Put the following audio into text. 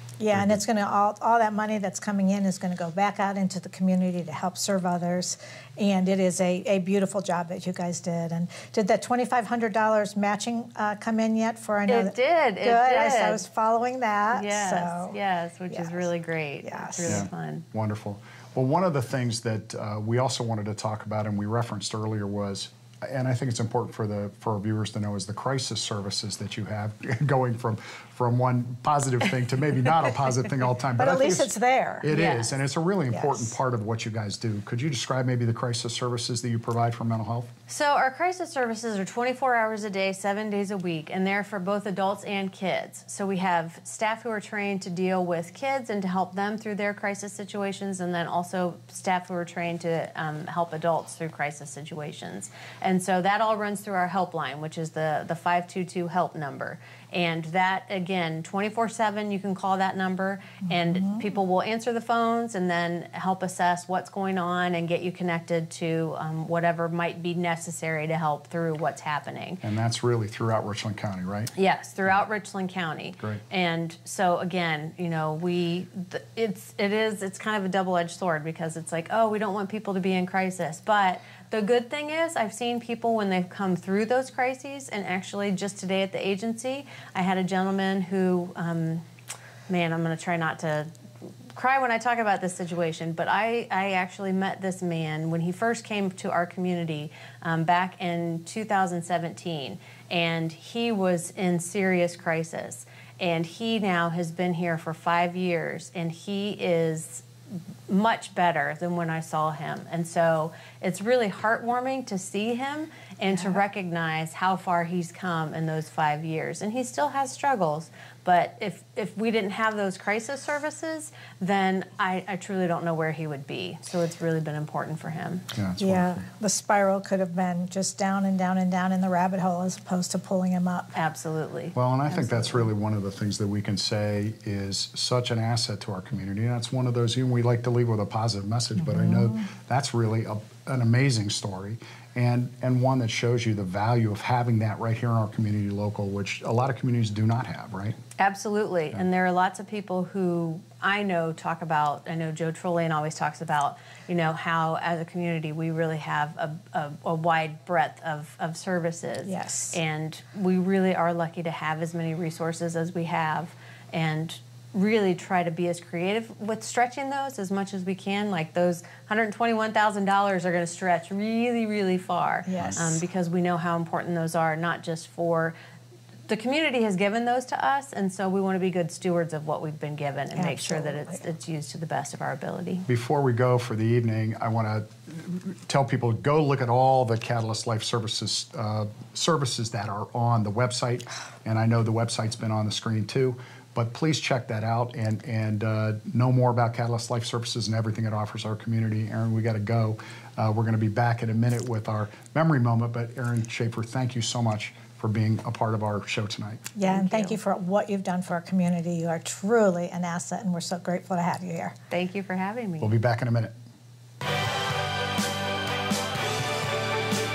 Yeah, and it's going to all all that money that's coming in is going to go back out into the community to help serve others, and it is a, a beautiful job that you guys did. And did that twenty five hundred dollars matching uh, come in yet? For I know It did, it Good. I, did. I was following that. Yes, so. yes, which is really great. Yes. It's really Yeah. fun. Wonderful. Well, one of the things that uh, we also wanted to talk about and we referenced earlier was, and I think it's important for the for our viewers to know, is the crisis services that you have going from from one positive thing to maybe not a positive thing all the time. But I at least it's there. It is, Yes. and it's a really important Yes. part of what you guys do. Could you describe maybe the crisis services that you provide for mental health? So our crisis services are 24 hours a day, seven days a week, and they're for both adults and kids. So we have staff who are trained to deal with kids and to help them through their crisis situations, and then also staff who are trained to um, help adults through crisis situations. And so that all runs through our helpline, which is the the 522 help number. And that again, 24/7, you can call that number, and people will answer the phones and then help assess what's going on and get you connected to um, whatever might be necessary to help through what's happening. And that's really throughout Richland County, right? Yes, throughout Richland County. Great. And so again, you know, we th- it's it is it's kind of a double-edged sword because it's like, oh, we don't want people to be in crisis, but the good thing is I've seen people when they've come through those crises and actually just today at the agency, I had a gentleman who um, man, I'm going to try not to cry when I talk about this situation, but I, I actually met this man when he first came to our community um, back in 2017, and he was in serious crisis. And he now has been here for five years, and he is much better than when I saw him. And so it's really heartwarming to see him and to recognize how far he's come in those five years. And he still has struggles, but if, if we didn't have those crisis services, then I, I truly don't know where he would be. So it's really been important for him. Yeah, the spiral could have been just down and down and down in the rabbit hole as opposed to pulling him up. Absolutely. Well, and I think that's really one of the things that we can say is such an asset to our community. And that's one of those, you know, we like to leave with a positive message, but I know mm-hmm. that's really a, an amazing story and, and one that shows you the value of having that right here in our community local, which a lot of communities do not have, right? Absolutely. And there are lots of people who I know talk about, I know Joe Trolian always talks about, you know, how as a community we really have a, a, a wide breadth of, of services. Yes. And we really are lucky to have as many resources as we have and really try to be as creative with stretching those as much as we can. Like those $121,000 are going to stretch really, really far. Yes. Um, because we know how important those are, not just for the community has given those to us, and so we want to be good stewards of what we've been given and make sure that it's, it's used to the best of our ability. Before we go for the evening, I want to tell people go look at all the Catalyst Life Services uh, services that are on the website, and I know the website's been on the screen too. But please check that out and and uh, know more about Catalyst Life Services and everything it offers our community. Erin, we got to go. Uh, we're going to be back in a minute with our memory moment. But Erin Schaefer, thank you so much for being a part of our show tonight. Yeah, and thank you for what you've done for our community. You are truly an asset, and we're so grateful to have you here. Thank you for having me. We'll be back in a minute.